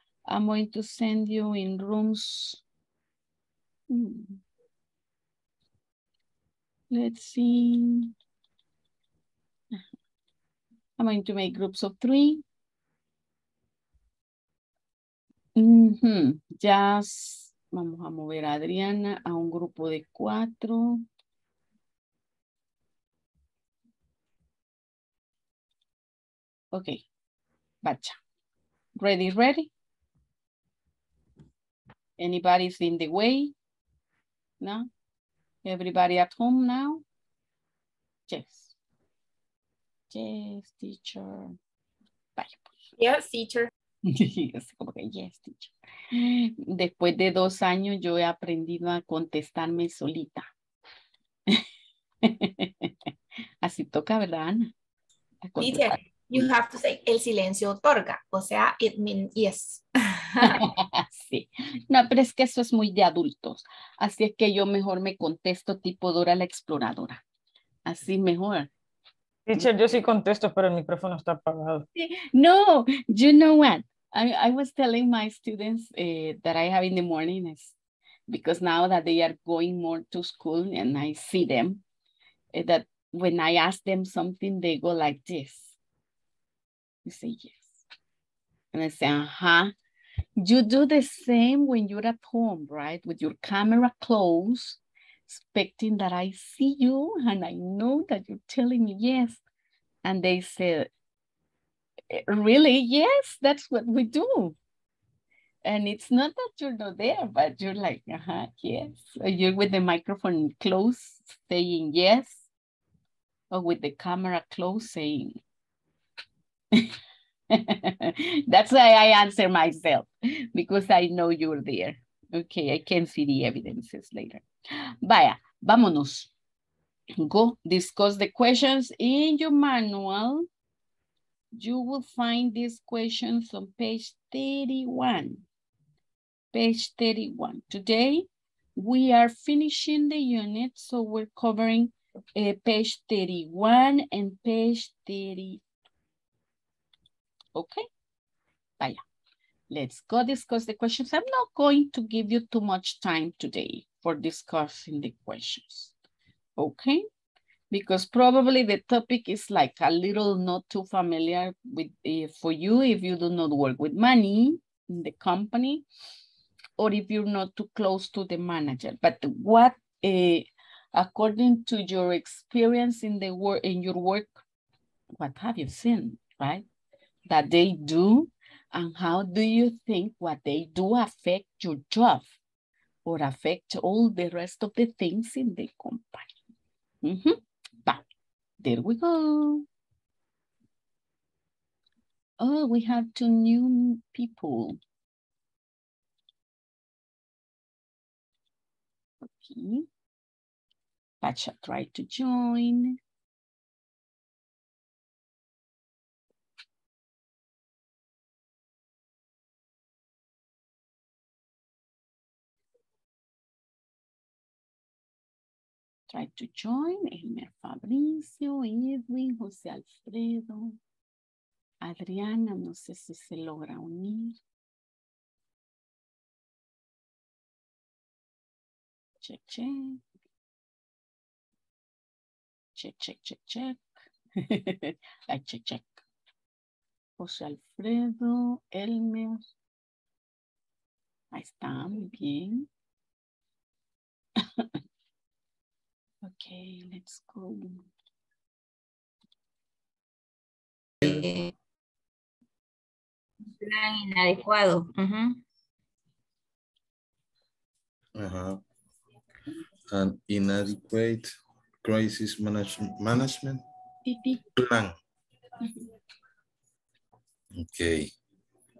I'm going to send you in rooms. Hmm. Let's see. I'm going to make groups of three. -hmm. Just vamos a mover a Adriana a un grupo de cuatro. Okay, bacha. Ready, ready? Anybody's in the way? No? Everybody at home now? Yes. Yes, teacher. Vaya. Pues. Yes, teacher. yes, como que yes, teacher. Después de dos años yo he aprendido a contestarme solita. Así toca, ¿verdad, Ana? Teacher, you have to say el silencio otorga, o sea, it means yes. sí, no, pero es que eso es muy de adultos, así es que yo mejor me contesto tipo Dora la exploradora, así mejor. Teacher, yo sí contesto, pero el micrófono está apagado. No, you know what? I, I was telling my students uh, that I have in the morning is because now that they are going more to school and I see them, eh, that when I ask them something, they go like this. You say yes. And I say, uh-huh. You do the same when you're at home, right? With your camera closed, expecting that I see you and I know that you're telling me yes. And they say, "Eh, really? Yes, that's what we do. And it's not that you're not there, but you're like, uh-huh, yes. Or You're with the microphone closed, saying yes. Or with the camera closed, saying. That's why I answer myself, because I know you're there. Okay, I can see the evidences later. Vaya, vámonos. Go discuss the questions in your manual. You will find these questions on page 31. Page 31. Today, we are finishing the unit, so we're covering uh, page 31 and page 30. Okay? Vaya. Let's go discuss the questions. I'm not going to give you too much time today for discussing the questions. Okay? Because probably the topic is like a little not too familiar with uh, for you if you do not work with money in the company or if you're not too close to the manager. But what, uh, according to your experience in the work in your work, what have you seen, right? That they do, and how do you think what they do affect your job or affect all the rest of the things in the company? Mm -hmm. But there we go. Oh, we have two new people. Okay. Pacha tried to join. Try to join Elmer Fabricio, Edwin, José Alfredo, Adriana, no sé si se logra unir. Check, check. Check, check, check, check. Check, check. José Alfredo, Elmer. Ahí está, muy bien. Okay, let's go. Plan inadecuado. ujú. Uh-huh. An inadequate crisis manage- management plan. Okay.